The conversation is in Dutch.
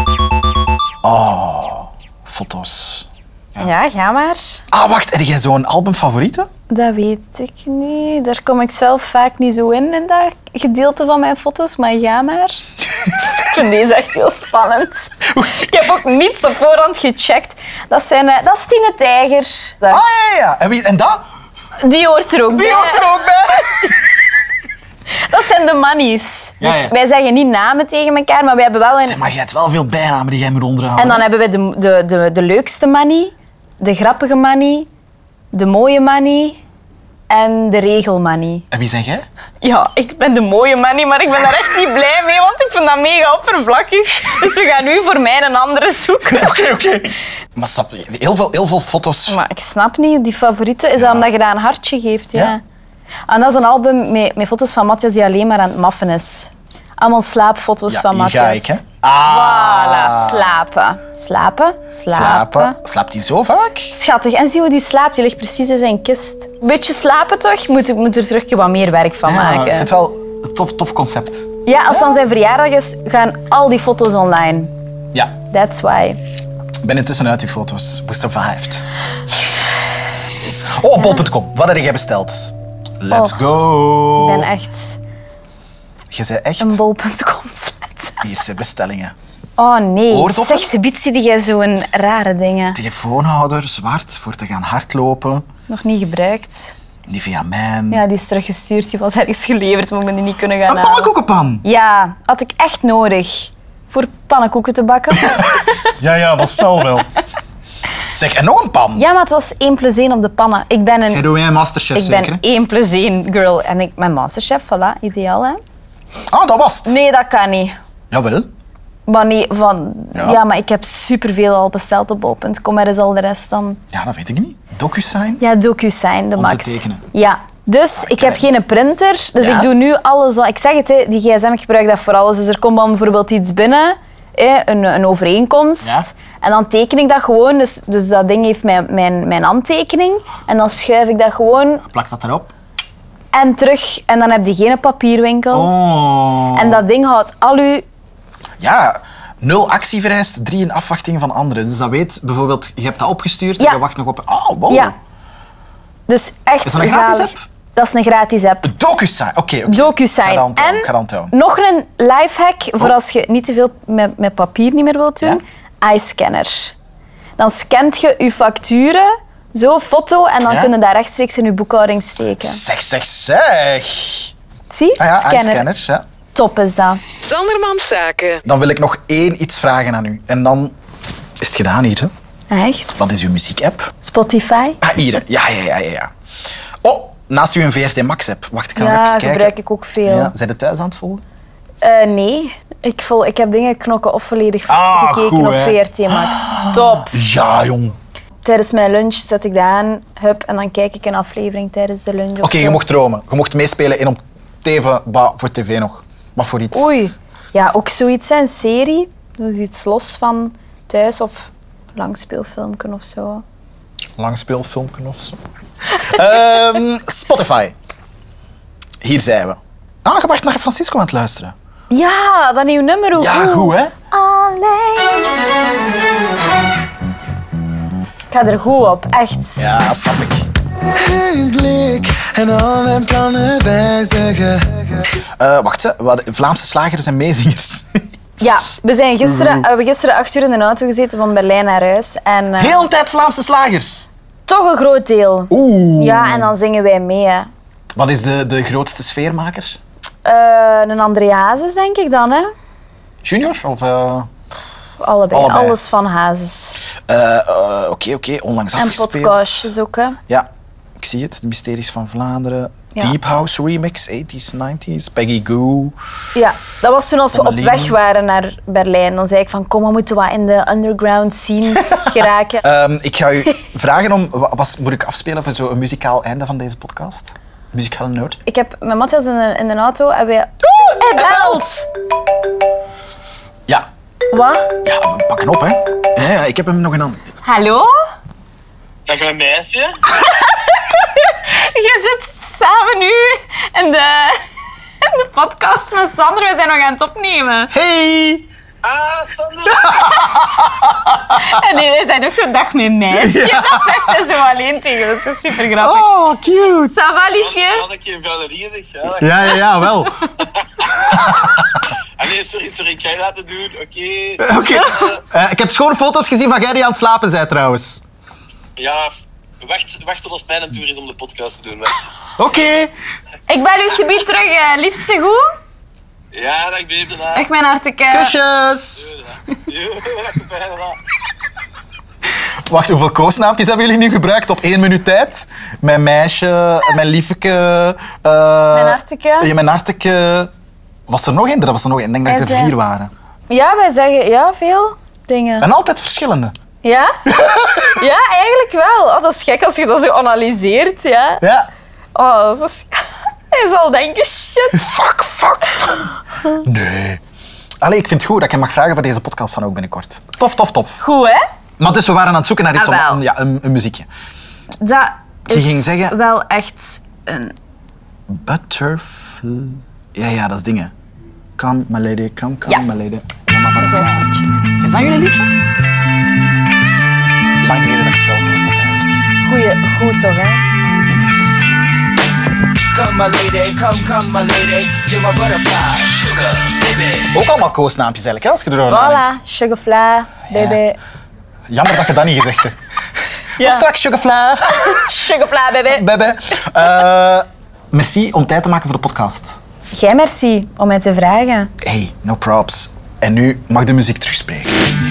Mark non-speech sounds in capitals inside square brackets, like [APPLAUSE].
Foto's. Ja. ga maar. Ah, wacht, heb jij zo'n album favorieten? Dat weet ik niet. Daar kom ik zelf vaak niet zo in, in dat gedeelte van mijn foto's. Maar ga maar. [LAUGHS] ik vind deze echt heel spannend. Ik heb ook niets op voorhand gecheckt. Dat, zijn, eh, dat is Tine Tijger. Ah, ja, ja, ja. En, wie, en dat? Die hoort er ook Die bij. hoort er ook bij. Dat zijn de mannies. Ja, Dus ja. wij zeggen niet namen tegen elkaar, maar we hebben wel een Zeg, maar jij hebt wel veel bijnamen die jij moet onderhouden. En dan hebben we de, de, de, de leukste manie, de grappige manie, de mooie manie en de regelmanie. En wie zijn jij? Ja, ik ben de mooie manie, maar ik ben daar echt niet blij mee, want ik vind dat mega oppervlakkig. Dus we gaan nu voor mij een andere zoeken. Oké, oké. Maar sap, heel veel, heel veel foto's. Maar ik snap niet, die favoriete is dat omdat je daar een hartje geeft. Ja. Ja. En dat is een album met, met foto's van Matthias die alleen maar aan het maffen is. Allemaal slaapfoto's ja, van hier Matthias. ga ik, hè. Ah. Voilà, slapen. Slapen, slapen. Slapen. Slaapt hij zo vaak? Schattig, en zie hoe die slaapt. Die ligt precies in zijn kist. Beetje slapen toch? Moet, moet er terug wat meer werk van Ja, ik vind maken. het wel een tof, tof concept. Ja, als dan zijn verjaardag is, gaan al die foto's online. Ja, That's why. Ik ben intussen uit die foto's. We survived. Oh, bol.com. Wat heb jij besteld? Let's Och, go. Ik ben echt Je zei echt een bol.com slet. hier zijn bestellingen. Oh nee, Oordoppen? zeg, ze biedt zie jij zo'n rare dingen. Telefoonhouder, zwart, voor te gaan hardlopen. Nog niet gebruikt. Nivea Man. Ja, die is teruggestuurd. Die was ergens geleverd, maar ik ben die niet kunnen gaan Een halen. pannenkoekenpan. Ja, had ik echt nodig. Voor pannenkoeken te bakken. [LAUGHS] Ja, ja, dat zal wel. Zeg, en nog een pan. ja, maar het was 1 plus 1 op de pannen. Ik ben een Jij doet mij een masterchef Ik zeker? ben 1 plus 1 girl en ik ben masterchef, voilà, ideaal hè. Ah, dat was het. Nee, dat kan niet. Jawel. Maar nee, van... Ja. Ja, maar ik heb superveel al besteld op bol.com, er is al de rest dan. Ja, dat weet ik niet. DocuSign. Ja, DocuSign, de te max. tekenen. Ah, Ja. Dus ik heb geen printer, dus Ja? ik doe nu alles... wat- Ik zeg het, hè, die gsm, ik gebruik dat voor alles. Dus er komt dan bijvoorbeeld iets binnen, hè, een, een overeenkomst. Ja. En dan teken ik dat gewoon, dus, dus dat ding heeft mijn, mijn, mijn handtekening. En dan schuif ik dat gewoon Plak dat erop. en terug. En dan heb je geen papierwinkel. Oh. En dat ding houdt al uw... Ja, nul actie vereist, drie in afwachting van anderen. Dus dat weet bijvoorbeeld, je hebt dat opgestuurd en Ja. je wacht nog op. Oh, wow. Ja. Dus echt Is dat een gratis zalig. app? Dat is een gratis app. DocuSign. Oké, oké. Ik ga DocuSign. dat onthouden, ik ga Oh. dat en onthouden. nog een lifehack voor als je niet te veel met, met papier niet meer wilt doen. iScanner. Dan scant je je facturen, zo foto, en dan Ja. kunnen daar rechtstreeks in je boekhouding steken. Zeg, zeg, zeg. Zie? Ah ja, Scanner. scanners. Ja. Top is dat. Zandermans Zaken. Dan wil ik nog één iets vragen aan u. En dan is het gedaan hier. Hè? Echt? Dat is uw muziekapp. Spotify? Ah, hier. hè. Ja, ja, ja, ja, ja. Oh, naast u een VRT Max app. Wacht, ik ga nog Ja, even kijken. gebruik ik ook veel. Ja, zijn de thuis aan het volgen? Eh, nee. Ik, vol, ik heb dingen knokken of volledig Ah, gekeken goed, op hè. Ah. VRT Max. Top. Ja, jong. Tijdens mijn lunch zet ik dat aan, hup, en dan kijk ik een aflevering tijdens de lunch. of Oké, je zo. mocht dromen. Je mocht meespelen in op TV, bah, voor tv nog. Maar voor iets. Oei. Ja, ook zoiets, hè, een serie. Nog iets los van thuis of langspeelfilmken of zo. langspeelfilmpje of zo. [LAUGHS] Ehm, Spotify. Hier zijn we. Ah, je wacht naar Francisco aan het luisteren. Ja, dat nieuw nummer. hoe Ja, goed hè? Alleen. Ik ga er goed op, echt. Ja, snap ik. Een blik en al mijn plannen wijzigen. Eh, wacht, hè. Wat, Vlaamse slagers en meezingers. Ja, we zijn gisteren, Mm-hmm. we hebben gisteren acht uur in de auto gezeten van Berlijn naar huis. En eh, Heel de tijd Vlaamse slagers. toch een groot deel. Oeh. Ja, en dan zingen wij mee. Hè. Wat is de, de grootste sfeermaker? Eh, een André Hazes, denk ik dan, hè? Junior? Of, eh, Allebei. Allebei. Alles van Hazes. eh, eh, Oké, oké. Onlangs En afgespeeld. podcastjes ook, hè? Ja, ik zie het. De Mysteries van Vlaanderen. Ja. Deep House remix, 80s, 90s. Peggy Goo. Ja, dat was toen als we op Annelien. weg waren naar Berlijn. Dan zei ik van, kom, we moeten wat in de underground [LAUGHS] scene geraken. Ehm, [LAUGHS] ik ga u vragen om... wa- Wat moet ik afspelen voor zo'n muzikaal einde van deze podcast? Muzikale noot? Ik heb met Matthias in de, in de auto en wij... Oeh, het belt! Ja. Wat? Ja, we pakken op, hè. Ja, ja, ik heb hem nog een ander. Hallo? Dag mijn meisje. Je zit samen nu in de, in de podcast met Sander. We zijn nog aan het opnemen. Hey! Ah, Sander. En nee, hij zei ook zo'n dag met meisje. Dat zegt hij zo alleen tegen ons. Dat is super grappig. Oh, cute! Ça va, liefje? Als ik je Valerie zeg. Ja, dat- Ja, ja, ja, wel. Ah, nee, sorry, sorry. Ik ga je laten doen. Oké. [LAUGHS] Oké. [LAUGHS] Eh, ik heb schone foto's gezien van jij die aan het slapen bent, trouwens. Ja, wacht, wacht tot als het mijn tour is om de podcast te doen. Wacht. Oké. Ik bel u subiet terug. eh, liefste goed. Ja, dag baby. Daarna. Echt mijn hartelijke... Kusjes! Jo, [LAUGHS] fijne dag. Wacht, hoeveel koosnaampjes hebben jullie nu gebruikt op één minuut tijd? Mijn meisje, mijn liefeke... eh, Mijn hartelijke. Ja, mijn hartelijke. Was er nog één? Er was er nog één. Ik denk dat Wij het er zijn- vier waren. Ja, wij zeggen ja, veel dingen. En altijd verschillende. [LAUGHS] Ja? ja, eigenlijk wel. Oh, dat is gek als je dat zo analyseert. Ja. Ja. Oh, dat is... [LAUGHS] Hij zal denken, shit. Fuck, fuck, fuck. Nee. Allee, ik vind het goed dat je mag vragen voor deze podcast dan ook binnenkort. Tof, tof, tof. Goed, hè? Maar dus we waren aan het zoeken naar iets om, Ah, wel. om- ja, een, een muziekje. Dat Je ging zeggen- wel echt een... Butterfly. Ja, ja, dat is dingen. Come, my lady, come, come, Ja. my lady. Ja, maar Zo'n butterfly. liedje. Is dat jullie liedje? Lang geleden dat ik het wel gehoord heb eigenlijk. Goeie, goed toch, hè? Come, my lady, come, come, my lady. You're my butterfly, sugar, baby. Ook allemaal koosnaampjes eigenlijk, hè, als je erover Voilà, nadenkt. sugarfly, baby. Jammer dat je dat niet gezegd hebt. [LAUGHS] Ja. Tot straks, sugarfly. Sugarfly, baby. Bebe. Eh, merci om tijd te maken voor de podcast. Jij merci om mij te vragen. Hey, no props. En nu mag de muziek terugspreken.